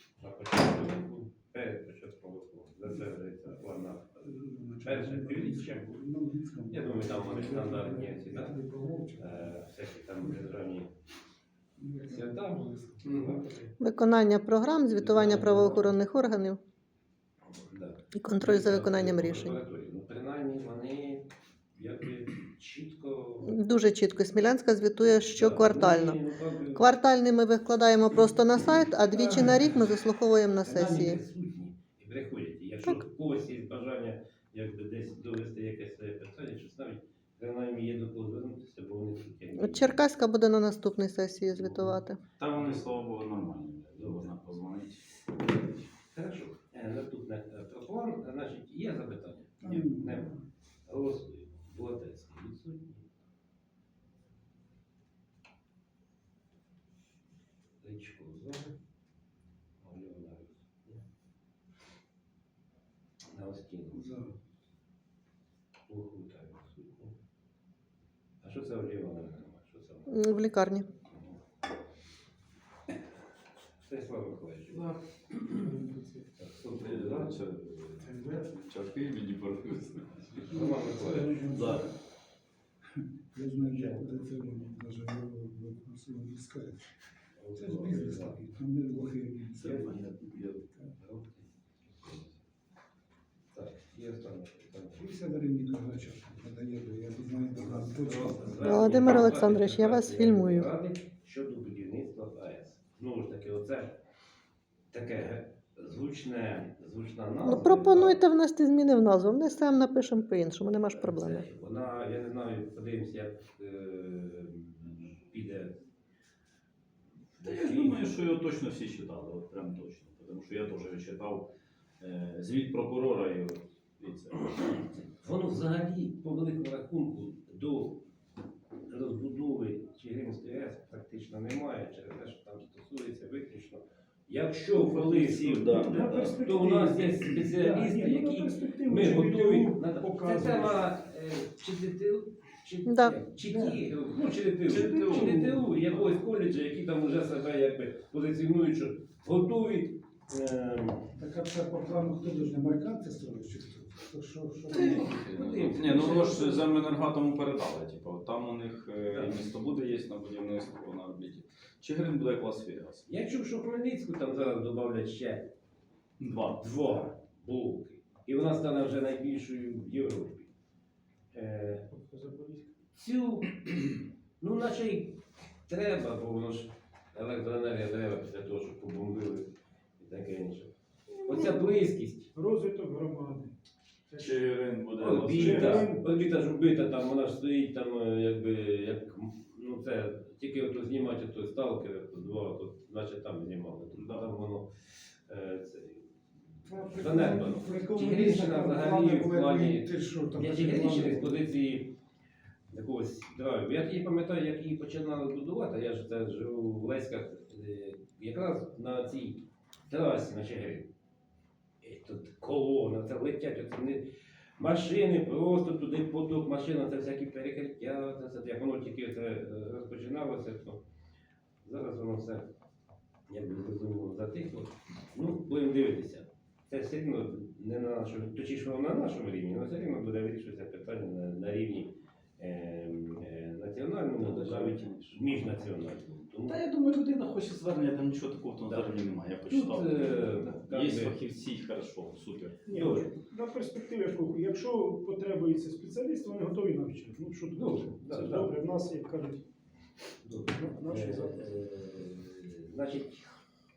на початку року, перед початком року затверджується план на перше півріччя. Я думаю, там вони стандартні ці, да? Е, всякі там державні свята. Виконання програм, звітування правоохоронних органів і контроль за виконанням рішень. Ну, принаймні вони якби чітко. Дуже чітко. Смілянська звітує щоквартально. Квартальний ми викладаємо просто на сайт, а двічі на рік ми заслуховуємо на сесії. і приходять. Якщо в когось є бажання якби десь довести якесь своє питання, щось навіть принаймні є до кого звернутися, бо вони тут Черкаська буде на наступній сесії звітувати. Та вони, слава Богу, нормальні. Можна позвонити. Хорошо. Е, Наступне е, про план. Значить, є запитання? Ні, ні. нема. Голосуємо. Болотецький відсутній. Личко за. Альона відсутня. На Остіну. За. Лохута відсутня. А що це Олєва нема? Що це? вона? М, В лікарні. Станіслав Миколаївич. Так, Супер, Це- за. це- Чашки мені порвуться. Роман Миколаївич. За. Я знаю, що це це вони навіть в випускають. Це ж бізнес такий, там не лохи. Це я- я- Так, є питання. 50 гривень кожна чашка я не знаю, там точно. Володимир Олександрович, я вас фільмую. Ради щодо будівництва АЕС. Знову ж таки, оце таке звучне, звучна назва. Ну пропонуйте внести зміни в назву. Внесемо, напишемо по-іншому, нема ж проблеми. Це, Вона, я не знаю, подивимося, як е, піде. Я думаю, що його точно всі читали, от прям точно. Тому що я теж читав е, звіт прокурора і, і це. Воно взагалі, по великому рахунку, до розбудови Чигиринської АЕС практично немає, через те, що там стосується виключно. Якщо Фахівців, коли да, На да. то у нас є спеціалісти, ну, які ми готові. Це тема е, чи ДТУ, чи, Да. чи ті, ну, чи ДТУ, Чи ДТУ. чи ДТУ, якогось коледжа, які там вже себе якби позиціонують, що готові. ем, Так а це по плану хто дуже американці строїть чи хто? То що, що Та ні. Ну воно ж земенергатому передали. Типу, там у них е, і місто буде є на будівництво на орбіті. Чигирин буде як Лас-Вегас. Я чув, що Хмельницьку там зараз додають ще Два. два блоки. І вона стане вже найбільшою в Європі. Е, цю, ну, наче й треба, бо воно ж електроенергія треба після того, щоб побомбили і таке інше. Оця близькість. Розвиток громади. Буде Орбіта, орбіта ж вбита, там вона ж стоїть там, е, якби, як, ну це, тільки ото знімати той сталкер, то два, то, значить там знімали, там воно, е, це, Занедбано. Чигиринщина взагалі в плані- Ти я Чигиринщини з позиції якогось драйву. Я тоді пам'ятаю, як її починали будувати, я ж це живу в Леськах, е, якраз на цій трасі на Чигирин. І тут колона, це летять, оце не машини, просто туди поток машин, це всякі перекриття, це все, як воно тільки це е, розпочиналося, то зараз воно все якби зрозуміло затихло. Ну, будемо дивитися. Це все рівно не на нашому, точніше воно на нашому рівні, але все рівно буде вирішуватися питання на, на рівні е, е, національному, навіть міжнаціональному. Тому Та я думаю, людина хоче звернення, там нічого такого тому Да. зверненні немає. Я тут почитав. е, як Є би, фахівці, хорошо, супер. Ні, Добре. на перспективі, я якщо потребується спеціаліст, вони готові навчити. Ну що тут? Добре, Це да, да. добре, в нас, як кажуть, Добре. на- наші Е, е, Значить, е,